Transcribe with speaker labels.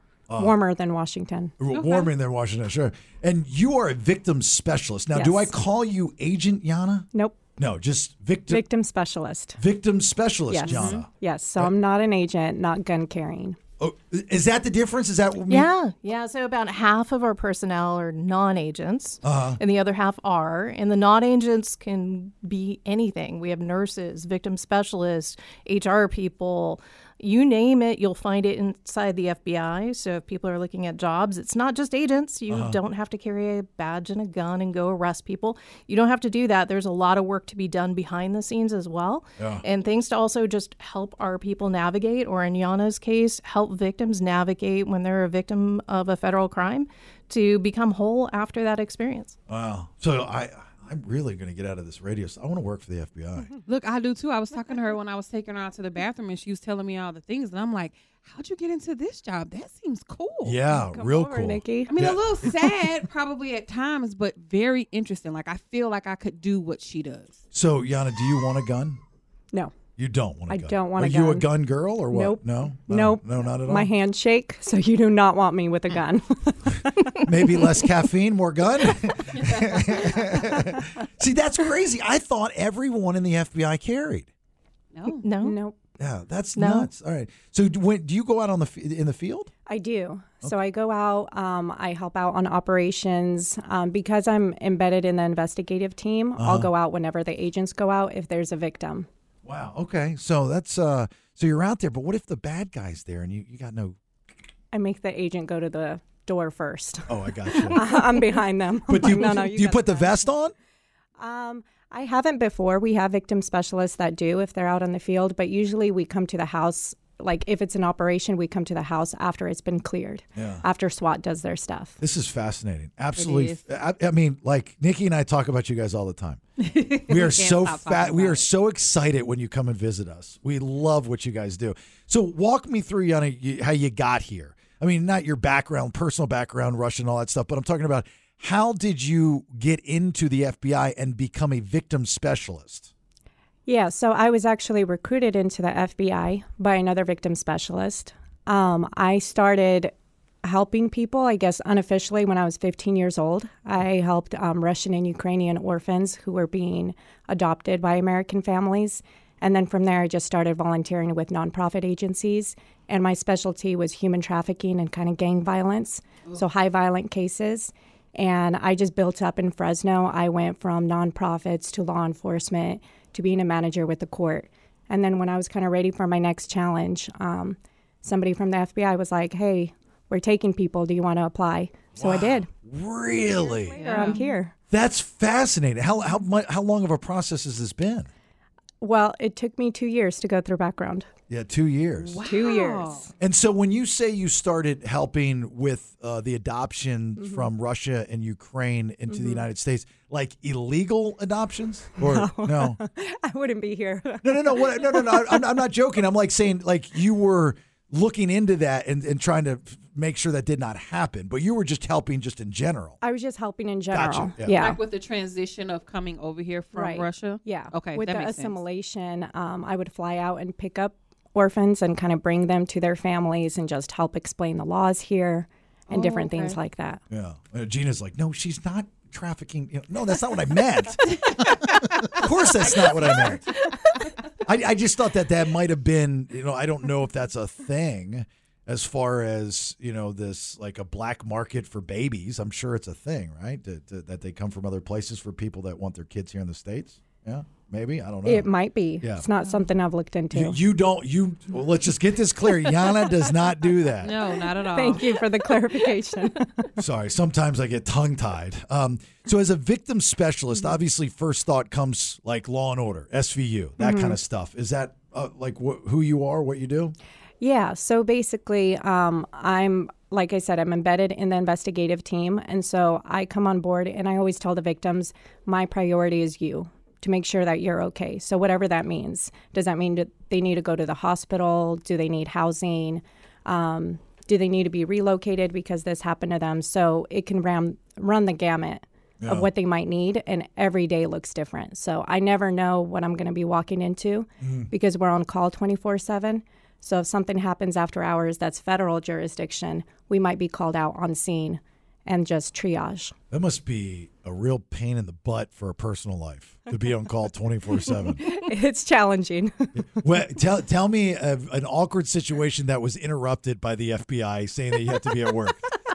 Speaker 1: Ah.
Speaker 2: warmer than Washington.
Speaker 1: W- Warming there, Washington. Sure. And you are a victim specialist. Now, do I
Speaker 2: Yes.
Speaker 1: call you Agent Yana?
Speaker 2: Nope.
Speaker 1: No, just victim
Speaker 2: Victim specialist.
Speaker 1: victim specialist
Speaker 2: Yes. Mm-hmm.
Speaker 1: Yana.
Speaker 2: Yes. So I'm not an agent, not gun carrying.
Speaker 1: Oh, i- is that the difference? Is that what we-
Speaker 3: Yeah. Yeah. So about half of our personnel are non agents, and the other half are. And the non agents can be anything. We have nurses, victim specialists, HR people. You name it, you'll find it inside the FBI. So if people are looking at jobs, it's not just agents. You don't have to carry a badge and a gun and go arrest people. You don't have to do that. There's a lot of work to be done behind the scenes as well. And things to also just help our people navigate, or in Yana's case, help victims navigate when they're a victim of a federal crime to become whole after that experience.
Speaker 1: Wow. So I I'm really going to get out of this radio. I want to work for the
Speaker 2: Mm-hmm.
Speaker 1: FBI.
Speaker 4: Look, I do too. I was talking to her when I was taking her out to the bathroom, and she was telling me all the things, and I'm like, "How'd you get into this job? That seems cool."
Speaker 1: yeah, real
Speaker 2: Over,
Speaker 1: cool.
Speaker 2: Nikki.
Speaker 4: I mean,
Speaker 1: Yeah.
Speaker 4: a little sad probably at times, but very interesting. Like I feel like I could do what she does.
Speaker 1: So, Yana, do you want a gun?
Speaker 2: No.
Speaker 1: You don't want a
Speaker 2: I
Speaker 1: gun.
Speaker 2: don't want
Speaker 1: Are
Speaker 2: a
Speaker 1: you a
Speaker 2: gun.
Speaker 1: gun girl or what?
Speaker 2: Nope.
Speaker 1: No? no.
Speaker 2: Nope.
Speaker 1: No, not at all.
Speaker 2: My hands shake, so you do not want me with a gun.
Speaker 1: Maybe less caffeine, more gun. See, that's crazy. I thought everyone in the FBI carried.
Speaker 4: No.
Speaker 3: No?
Speaker 2: nope.
Speaker 1: Yeah, that's
Speaker 3: No.
Speaker 1: nuts. All right. So, d- when, do you go out on the f- in the field?
Speaker 2: I do. So I go out, um, I help out on operations. Um, because I'm embedded in the investigative team,
Speaker 1: Uh-huh.
Speaker 2: I'll go out whenever the agents go out if there's a victim.
Speaker 1: Wow. Okay. So that's uh. So you're out there, but what if the bad guy's there and you, you got no?
Speaker 2: I make the agent go to the door first.
Speaker 1: Oh, I got you.
Speaker 2: I'm behind them.
Speaker 1: But do you,
Speaker 2: I'm like, no, no,
Speaker 1: do
Speaker 2: you,
Speaker 1: you
Speaker 2: gotta
Speaker 1: put the
Speaker 2: go."
Speaker 1: vest on?
Speaker 2: Um, I haven't before. We have victim specialists that do if they're out in the field, but usually we come to the house. Like if it's an operation, we come to the house after it's been cleared.
Speaker 1: Yeah.
Speaker 2: After SWAT does their stuff.
Speaker 1: This is fascinating. Absolutely.
Speaker 4: is.
Speaker 1: I, I mean, like Nikki and I talk about you guys all the time. We are so
Speaker 4: stop talking
Speaker 1: fat. We
Speaker 4: about
Speaker 1: are
Speaker 4: it.
Speaker 1: so excited when you come and visit us. We love what you guys do. So walk me through, Yana, you- how you got here. I mean, not your background, personal background, Russian, all that stuff, but I'm talking about how did you get into the FBI and become a victim specialist?
Speaker 2: Yeah, so I was actually recruited into the FBI by another victim specialist. Um, I started helping people. I guess unofficially, when I was 15 years old, I helped um, Russian and Ukrainian orphans who were being adopted by American families. And then from there, I just started volunteering with nonprofit agencies. And my specialty was human trafficking and kind of gang violence, so high violent cases. And I just built up in Fresno. I went from nonprofits to law enforcement to being a manager with the court. And then when I was kind of ready for my next challenge, um, somebody from the FBI was like, hey, we're taking people. Do you want to apply? So I did.
Speaker 1: Really?
Speaker 2: Here, I'm here.
Speaker 1: That's fascinating. How how mu- how long of a process has this been?
Speaker 2: Well, it took me two years to go through background.
Speaker 1: Yeah, two years.
Speaker 2: Two years.
Speaker 1: And so when you say you started helping with uh, the adoption from Russia and Ukraine into the United States, like illegal adoptions, or no, no,
Speaker 2: I wouldn't be here.
Speaker 1: no, no, no, what, no, no, no I'm, I'm not joking. I'm like saying like you were looking into that and, and trying to make sure that did not happen, but you were just helping just in general.
Speaker 2: I was just helping in
Speaker 1: Gotcha.
Speaker 2: general.
Speaker 1: Yeah.
Speaker 2: Yeah.
Speaker 4: Like with the transition of coming over here from
Speaker 2: Right.
Speaker 4: Russia.
Speaker 2: Yeah.
Speaker 4: Okay.
Speaker 2: With
Speaker 4: that
Speaker 2: the
Speaker 4: makes sense.
Speaker 2: assimilation, um, I would fly out and pick up orphans and kind of bring them to their families and just help explain the laws here and
Speaker 4: Oh,
Speaker 2: different things like that.
Speaker 1: Yeah. Uh, Gina's like, no, she's not trafficking. You know, no, that's not what I meant. of course, that's not what I meant. I, I just thought that that might have been, you know, I don't know if that's a thing as far as, you know, this like a black market for babies. I'm sure it's a thing, right? That, that, that they come from other places for people that want their kids here in the States. Yeah. Maybe. I don't know.
Speaker 2: It might be.
Speaker 1: Yeah.
Speaker 2: It's
Speaker 4: Oh.
Speaker 2: not something I've looked into.
Speaker 1: you, you don't, you, well, let's just get this clear. Yana does not do that.
Speaker 4: No, not at all.
Speaker 2: Thank you for the clarification.
Speaker 1: Sorry, sometimes I get tongue tied. Um, so, as a victim specialist, obviously, first thought comes like law and order, SVU, that kind of stuff. Is that uh, like wh- who you are, what you do?
Speaker 2: Yeah. So basically, um, I'm, like I said, I'm embedded in the investigative team. And so I come on board and I always tell the victims, my priority is you to make sure that you're okay. So, whatever that means, does that mean that they need to go to the hospital? Do they need housing? Um, do they need to be relocated because this happened to them? So it can ram, run the gamut of what they might need, and every day looks different. So I never know what I'm going to be walking into because we're on call 24 7. So if something happens after hours that's federal jurisdiction, we might be called out on scene and just triage.
Speaker 1: That must be a real pain in the butt for a personal life to be on call 24 7.
Speaker 2: it's challenging.
Speaker 1: Well, tell, tell me a, an awkward situation that was interrupted by the FBI saying that you have to be at work.